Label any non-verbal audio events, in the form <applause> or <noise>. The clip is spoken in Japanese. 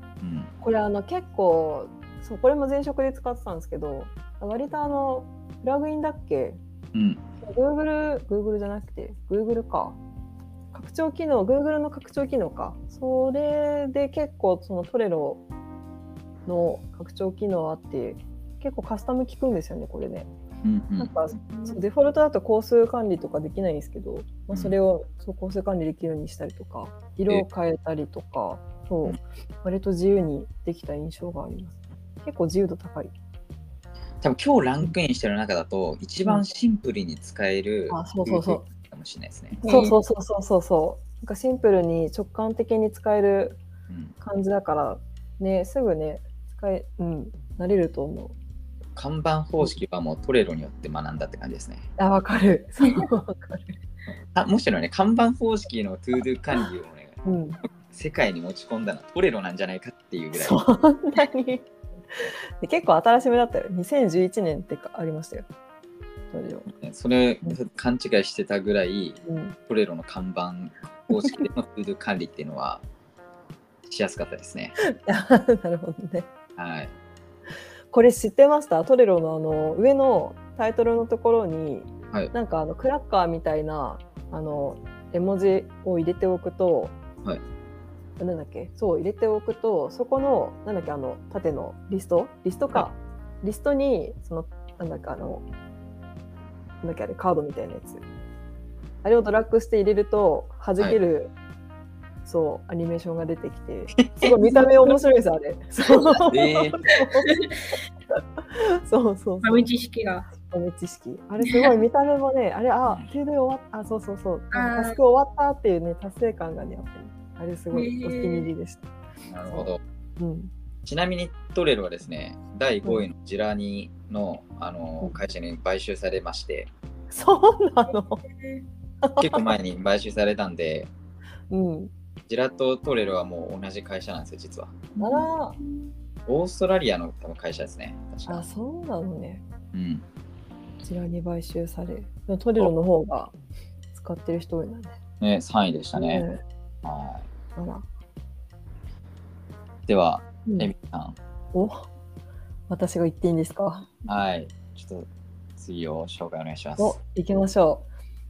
うんこれあの結構そうこれも前職で使ってたんですけど割とあのプラグインだっけうん Google, Google じゃなくて Google か拡張機能 Google の拡張機能かそれで結構そのトレロの拡張機能あって結構カスタム効くんですよねこれね、うんうなんんかそうデフォルトだと工数管理とかできないんですけど、まあ、それをそう工数管理できるようにしたりとか色を変えたりとかそううん割と自由にできた印象があります結構自由度高い多分今日ランクインしてる中だと、一番シンプルに使えるあそうそうそうトゥードゥかもしれないですね。そうそうそうそうそうそうなんかシンプルに直感的に使えるうん感じだからねすぐね使いうん慣れると思う看板方式はもうトレロによって学んだって感じですね。あわかるそう <laughs> わかるあむしろね、看板方式のトゥードゥ管理をね、うん世界に持ち込んだのはトレロなんじゃないかっていうぐらい。そんなにで結構新しめだったよ2011年ってかありましたよそれをねそれ勘違いしてたぐらいうん <laughs> トレロの看板方式でのフード管理っていうのはしやすかったですね。あなるほどねはい。これ知ってましたトレロのあの上のタイトルのところに、はいなんかあのクラッカーみたいなあの絵文字を入れておくと、はいなんだっけそう入れておくとそこのなんだっけあの縦のリストリストか、はリストにそのなんだっけあのなんだっけあれカードみたいなやつあれをドラッグして入れると弾ける、そうアニメーションが出てきてすごい見た目面白いですあれ。 <laughs> そうえーそうそうそう。豆知識が。豆知識。あれすごい見た目もね、あれ、あ、急で終わった、あ、そうそうそう。あータスク終わったっていうね、達成感がね、あってね、あれすごいねおー気に入りでした。なるほど。うん。ちなみにトレロはですね、第5位のジラニのあの会社に買収されまして、そうなの。結構前に買収されたんで、うん。ジラとトレロはもう同じ会社なんですよ、実は。あら、オーストラリアの多分会社ですね。確あ、か。そうなのね。うん。こちらに買収され。でもトレロの方が使ってる人多いんだね。ね、3位でしたね。うはんあら。い。では、うんエミさん。お私が言っていいんですかはい。ちょっと次を紹介お願いします。お行きましょう、